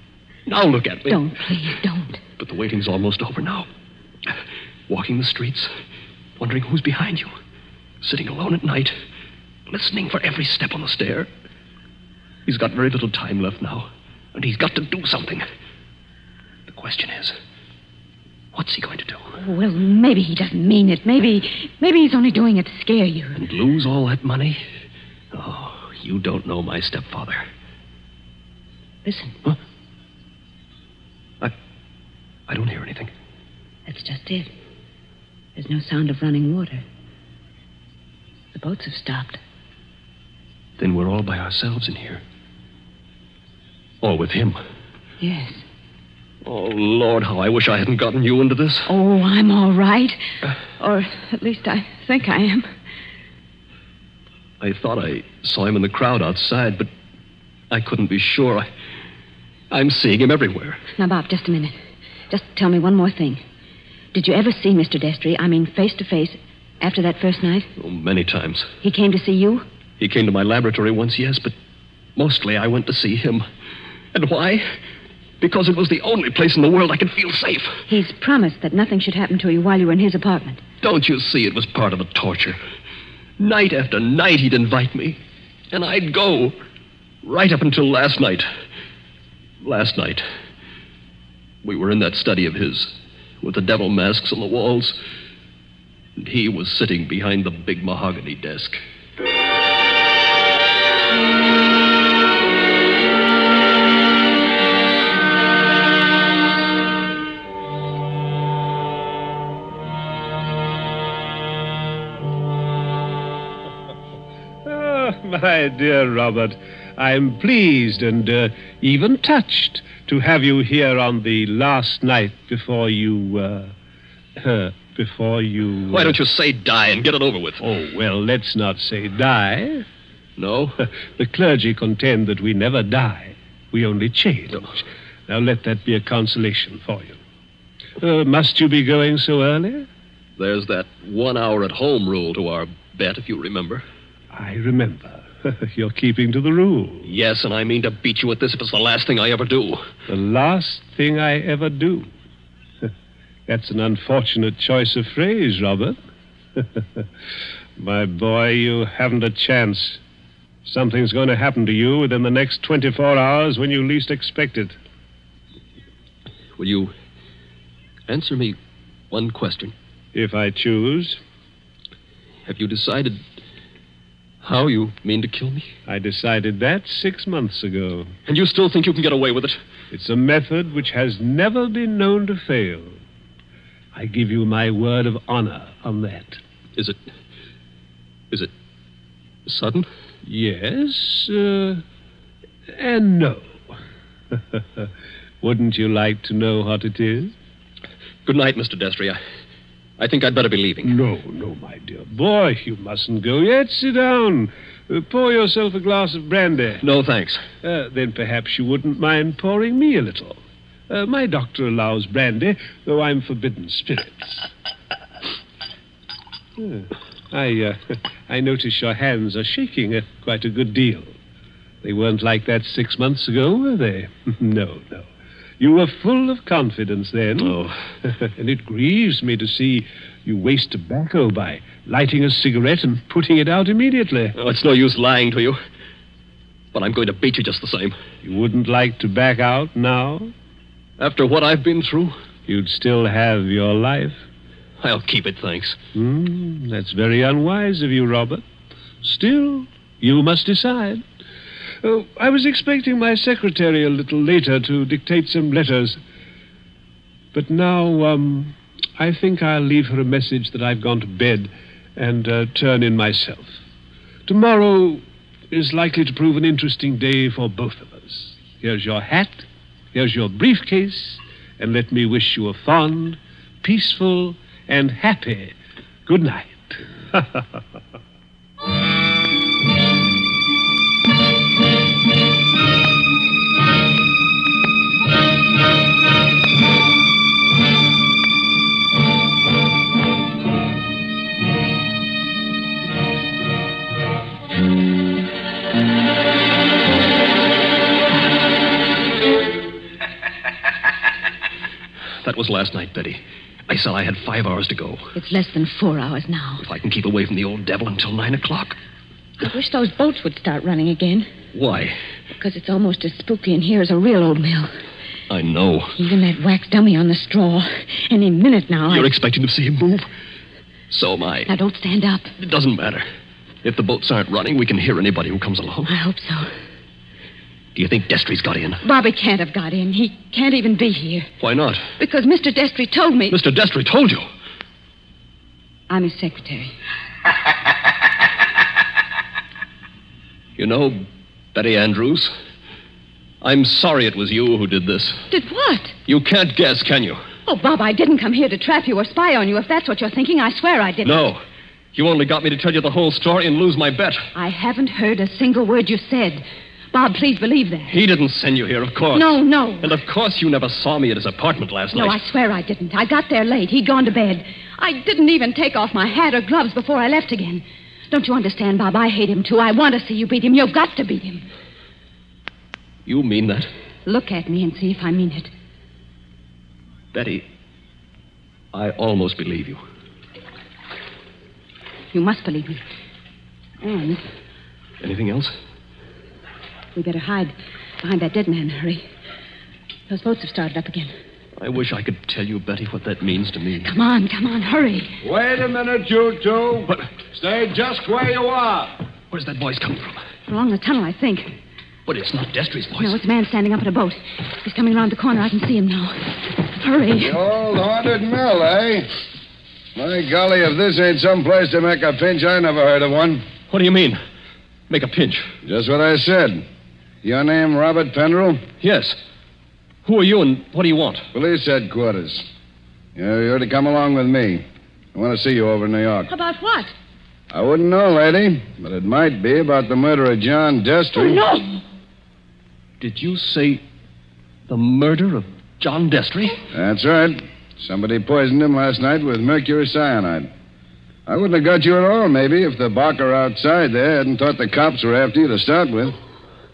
Now look at me. Don't, please, don't. But the waiting's almost over now. Walking the streets, wondering who's behind you, sitting alone at night, listening for every step on the stair. He's got very little time left now, and he's got to do something. The question is, what's he going to do? Well, maybe he doesn't mean it. Maybe, maybe he's only doing it to scare you. And lose all that money? Oh, you don't know my stepfather. Listen, Huh? I, I don't hear anything. that's just it. There's no sound of running water. The boats have stopped. Then we're all by ourselves in here. Or with him. Yes. Oh, Lord, how I wish I hadn't gotten you into this. Oh, I'm all right. Or at least I think I am. I thought I saw him in the crowd outside, but I couldn't be sure. I, I'm seeing him everywhere. Now, Bob, just a minute. Just tell me one more thing. Did you ever see Mr. Destry, I mean face to face, after that first night? Oh, many times. He came to see you? He came to my laboratory once, yes, but mostly I went to see him. And why? Because it was the only place in the world I could feel safe. He's promised that nothing should happen to you while you were in his apartment. Don't you see it was part of the torture? Night after night he'd invite me, and I'd go. Right up until last night. Last night. We were in that study of his, with the devil masks on the walls, and he was sitting behind the big mahogany desk. Oh, my dear Robert, I'm pleased and uh, even touched to have you here on the last night before you. Uh, before you. Why don't you say die and get it over with? Oh, well, let's not say die. No? Oh, The clergy contend that we never die, we only change. Now let that be a consolation for you. Uh, must you be going so early? There's that one hour at home rule to our bet, if you remember. I remember. You're keeping to the rule. Yes, and I mean to beat you at this if it's the last thing I ever do. The last thing I ever do. That's an unfortunate choice of phrase, Robert. My boy, you haven't a chance. Something's going to happen to you within the next 24 hours when you least expect it. Will you answer me one question? If I choose, Have you decided how you mean to kill me? I decided that six months ago. And you still think you can get away with it? It's a method which has never been known to fail. I give you my word of honor on that. Is it. Is it. sudden? Yes, uh, and no. Wouldn't you like to know what it is? Good night, Mr. Destry. I, I think I'd better be leaving. No, no, my dear boy, you mustn't go yet. Sit down. Uh, pour yourself a glass of brandy. No, thanks. Uh, then perhaps you wouldn't mind pouring me a little. Uh, my doctor allows brandy, though I'm forbidden spirits. Uh, I, uh, I notice your hands are shaking uh, quite a good deal. They weren't like that six months ago, were they? no, no. You were full of confidence then. Oh. and it grieves me to see you waste tobacco by lighting a cigarette and putting it out immediately. Oh, it's no use lying to you. But I'm going to beat you just the same. You wouldn't like to back out now? After what I've been through, You'd still have your life. I'll keep it, thanks. Hmm, that's very unwise of you, Robert. Still, you must decide. Oh, I was expecting my secretary a little later to dictate some letters. But now, um, I think I'll leave her a message that I've gone to bed and uh, turn in myself. Tomorrow is likely to prove an interesting day for both of us. Here's your hat, here's your briefcase, and let me wish you a fond, peaceful, and happy good night. That was last night, Betty. I said I had five hours to go. It's less than four hours now. If I can keep away from the old devil until nine o'clock. I wish those boats would start running again, Why? because it's almost as spooky in here as a real old mill. I know. Even that wax dummy on the straw. Any minute now. You're I... expecting to see him move? So am I. Now don't stand up. It doesn't matter. If the boats aren't running, we can hear anybody who comes along. I hope so. Do you think Destry's got in? Bobby can't have got in. He can't even be here Why not? because Mr. Destry told me. Mr. Destry told you. I'm his secretary. You know, Betty Andrews, I'm sorry it was you who did this. Did what? You can't guess, can you? Oh, Bob, I didn't come here to trap you or spy on you. If that's what you're thinking, I swear I didn't. No. You only got me to tell you the whole story and lose my bet. I haven't heard a single word you said. Bob, please believe that. He didn't send you here, of course. No, no. And of course you never saw me at his apartment last No, I night. swear I didn't. I got there late. He'd gone to bed. I didn't even take off my hat or gloves before I left again. Don't you understand, Bob? I hate him, too. I want to see you beat him. You've got to beat him. You mean that? Look at me and see if I mean it. Betty, I almost believe you. You must believe me. And Anything else? we better hide behind that dead man, hurry. Those boats have started up again. I wish I could tell you, Betty, what that means to me. Come on, come on, hurry. Wait a minute, you two. But Stay just where you are. where's that voice coming from? Along the tunnel, I think. But it's not Destry's voice. Oh, No, it's a man standing up at a boat. He's coming around the corner. I can see him now. Hurry. The old haunted mill, eh? My golly, if this ain't some place to make a pinch, I never heard of one. What do you mean? Make a pinch. Just what I said. Your name Robert Pendrell? Yes. Who are you and what do you want? Police headquarters. You're, you're to come along with me. I want to see you over in New York. About what? I wouldn't know, lady, but it might be about the murder of John Destry. no. Did you say the murder of John Destry? That's right. Somebody poisoned him last night with mercury cyanide. I wouldn't have got you at all, maybe, if the barker outside there hadn't thought the cops were after you to start with.